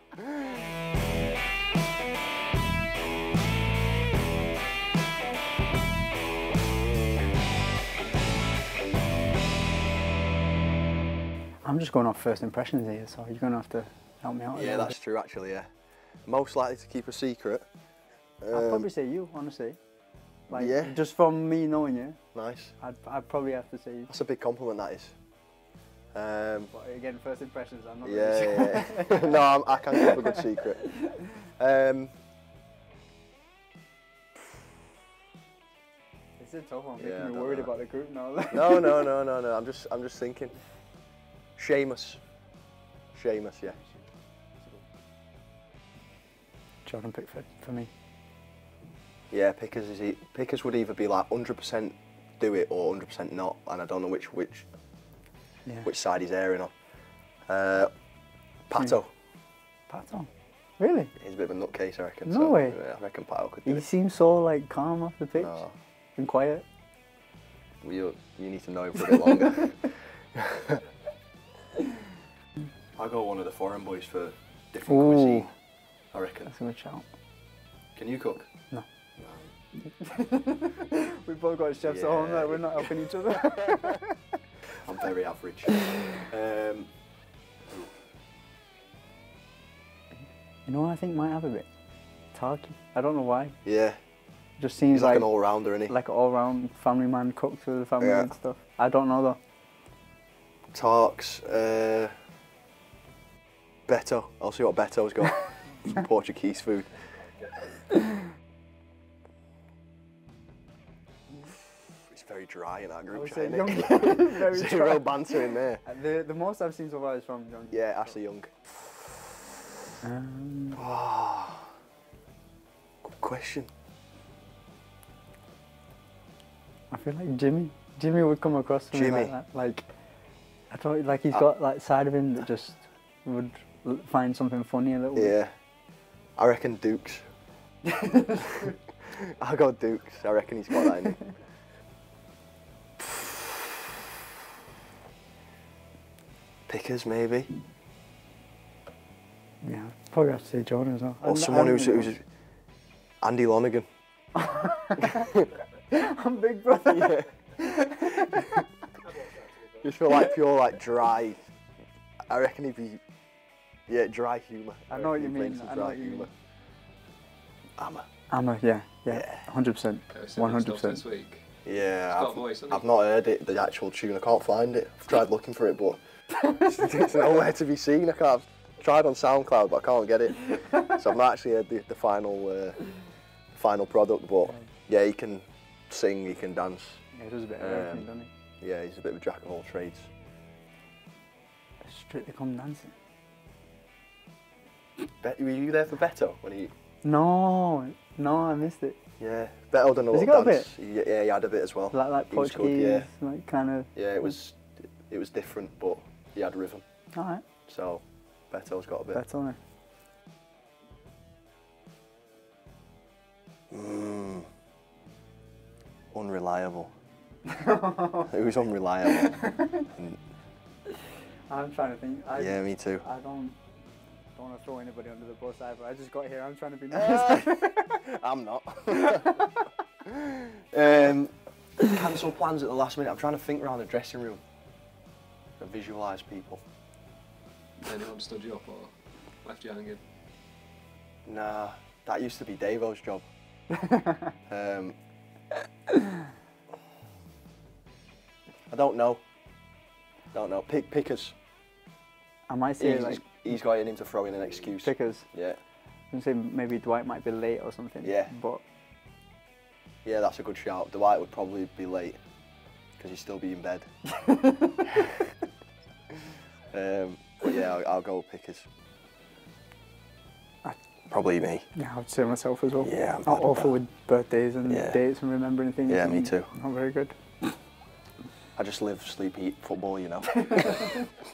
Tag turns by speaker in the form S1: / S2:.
S1: I'm just going off first impressions here, so you're going to have to help me out.
S2: yeah, that's true actually, yeah. Most likely to keep a secret.
S1: bit. I'd
S2: Um,
S1: probably say you, honestly. Like,
S2: yeah.
S1: just from me knowing you,
S2: nice.
S1: I'd, I'd probably have to say.
S2: That's a big compliment, that is. Um,
S1: But again, first impressions, I'm not really
S2: yeah,
S1: sure.
S2: yeah, yeah. no, I'm, I can keep a good secret. Um,
S1: It's a tough one,
S2: Yeah,
S1: making me worried
S2: know.
S1: about the group now.
S2: no, no, no, no, no. I'm just, I'm just thinking. Seamus. Seamus, yeah.
S1: Jordan Pickford for me.
S2: Yeah, Pickers is e- Pickers would either be like 100% do it or 100% not, and I don't know which which
S1: Yeah.
S2: which side he's airing on. Uh, Pato.
S1: Pato. Really?
S2: He's a bit of a nutcase, I reckon.
S1: No
S2: so,
S1: way.
S2: Yeah, I reckon Pato could do
S1: He
S2: it.
S1: seems so like calm off the pitch
S2: No,
S1: and quiet.
S2: well, you, you need to know him for a bit longer. I go one of the foreign boys for different
S1: Ooh.
S2: cuisine. I reckon.
S1: That's a good shout.
S2: Can you cook?
S1: No. we both got chefs at home,
S2: Yeah,
S1: like we're not helping each other.
S2: I'm very average. um,
S1: you know what I think might have a bit? Tarky. I don't know why.
S2: yeah,
S1: Just seems
S2: he's like,
S1: like
S2: an all-rounder, isn't he?
S1: like an all-round family man, cooks for the family
S2: Yeah.
S1: and stuff. I don't know though.
S2: Talks. Uh, Beto. I'll see what Beto's got. Some Portuguese food. Very dry in that
S1: I
S2: group chat,
S1: young, very
S2: Zero
S1: dry.
S2: banter in there.
S1: The, the most I've seen so far is from Young.
S2: Yeah, Ashley Young.
S1: Um,
S2: Oh, good question.
S1: I feel like Jimmy. Jimmy would come across to me
S2: Jimmy.
S1: like that. Like, I thought like he's
S2: Uh,
S1: got that side of him that just would find something funny a little bit.
S2: Yeah, I reckon Dukes. I'll go Dukes. I reckon he's got that in him. Pickers, maybe.
S1: Yeah, probably have to say Jordan as well.
S2: Or
S1: I-
S2: someone who's, who's Andy Lonergan.
S1: know. I'm big brother.
S2: Yeah. Just for like pure like dry. I reckon he'd be. Yeah, dry humour.
S1: I know what you
S2: He'd bring
S1: mean, I know
S2: dry
S1: what you mean.
S2: humour. Hammer.
S1: Amma, yeah, yeah,
S2: Yeah.
S1: hundred percent,
S3: Okay, so
S1: one
S3: it's
S1: hundred
S3: stuff this
S1: percent.
S3: week.
S2: Yeah, I've,
S3: voice,
S2: I've not heard it, the actual tune. I can't find it. I've tried looking for it, but it's, nowhere to be seen. I can't. I've tried on SoundCloud, but I can't get it. So I've not actually heard the, the final uh, final product. But yeah, he can sing, he can dance.
S1: Yeah, he does a bit of
S2: Um,
S1: everything, doesn't he?
S2: Yeah, he's a bit of a jack of all trades.
S1: Strictly come dancing.
S2: Bet, were you there for Beto when he?
S1: No, no, I missed it.
S2: Yeah, Beto done a
S1: Has he
S2: little
S1: got a
S2: dance. He- yeah, he had a bit as well.
S1: Like like Portuguese,
S2: good, yeah.
S1: like kind of.
S2: Yeah, it was it was different, but he had rhythm.
S1: All right,
S2: So Beto's got a bit.
S1: that's on it.
S2: Mm. Unreliable. Who's unreliable?
S1: I'm trying to think. I,
S2: yeah, me too.
S1: I don't don't want to throw anybody under the bus either. I just got here. I'm trying to be nice.
S2: I'm not. um, cancel plans at the last minute. I'm trying to think around the dressing room. To visualise people.
S3: Anyone stood you up or left you hanging?
S2: Nah, that used to be Davo's job. um, I don't know. Don't know. Pick pickers.
S1: Am I might say
S2: He's,
S1: like
S2: he's got in him to throw in an excuse.
S1: pickers.
S2: Yeah,
S1: I'm saying maybe Dwight might be late or something.
S2: Yeah.
S1: But
S2: yeah, that's a good shout. Dwight would probably be late because he'd still be in bed. um, but yeah, I'll, I'll go with pickers.
S1: I-
S2: Probably me.
S1: yeah, I would say myself as well.
S2: Yeah, I'm
S1: Not
S2: bad
S1: awful with birthdays and
S2: Yeah.
S1: dates and remembering things.
S2: Yeah, me
S1: and
S2: too.
S1: Not very good.
S2: I just live, sleep, eat football, you know.